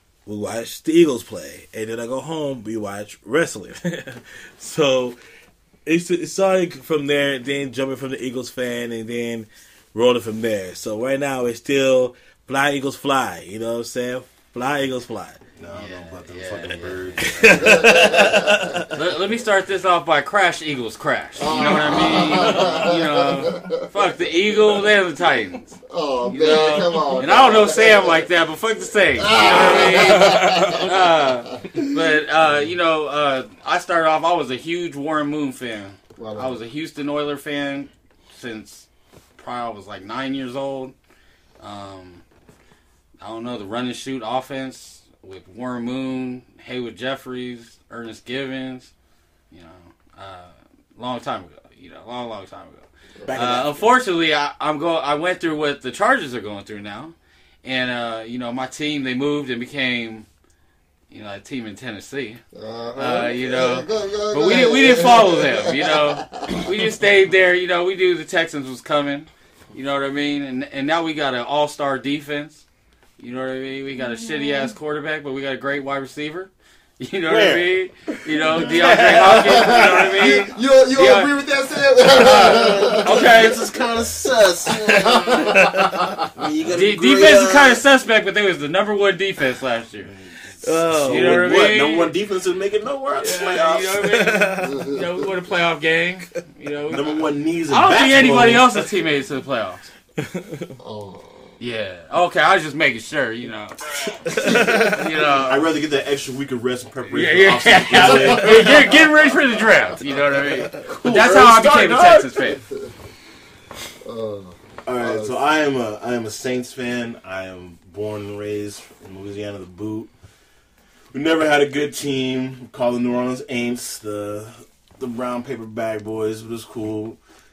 we watch the Eagles play, and then I go home we watch wrestling. so it started from there, then jumping from the Eagles fan, and then rolling from there. So right now it's still fly Eagles fly. You know what I'm saying? Fly Eagles fly. No, I don't know about them Yeah, fucking yeah. birds. Let, let me start this off by crash Eagles crash. You know what I mean? You know, fuck the Eagles and the Titans. Oh man, You know? come on. And I don't know Sam like that, but fuck the same. You know what I mean? Uh, but uh, you know, uh, I started off. I was a huge Warren Moon fan. Right. I was a Houston Oiler fan since probably I was like nine years old. Um, I don't know the run and shoot offense with Warren Moon, Haywood Jeffires, Ernest Givins. You know, uh, long time ago. You know, long, long time ago. Uh, unfortunately, I, I'm go. I went through what the Chargers are going through now, and uh, you know my team they moved and became, you know, a team in Tennessee. Uh-huh. Uh, you know, Yeah, go- go- But we didn't we didn't follow them. You know, we just stayed there. You know, we knew the Texans was coming. You know what I mean? And and now we got an all star defense. You know what I mean? We got a shitty ass quarterback, but we got a great wide receiver. You know what I mean? You know, DeAndre Hopkins. You know what I mean? You don't, you don't agree with that, Sam? Okay, This is kind of sus. I mean, De- agree, defense is uh, kind of suspect, but they was the number one defense last year. Oh, You know what I mean? Number one defense is making nowhere else Yeah, playoffs. you know what I mean? You know, we won a playoff game. You know, Number one knees. I don't think anybody else's teammates made to the playoffs. oh. Yeah. Okay, I was just making sure. You know. you know. I'd rather get that extra week of rest and preparation. yeah, for the yeah. offseason. Get, get ready for the draft. You know what I mean? But that's how I became a. Texas fan. Uh, All right, so I am a I am a Saints fan. I am born and raised in Louisiana, the boot. We never had a good team. We called the New Orleans Aints, the the brown paper bag boys, but it's cool.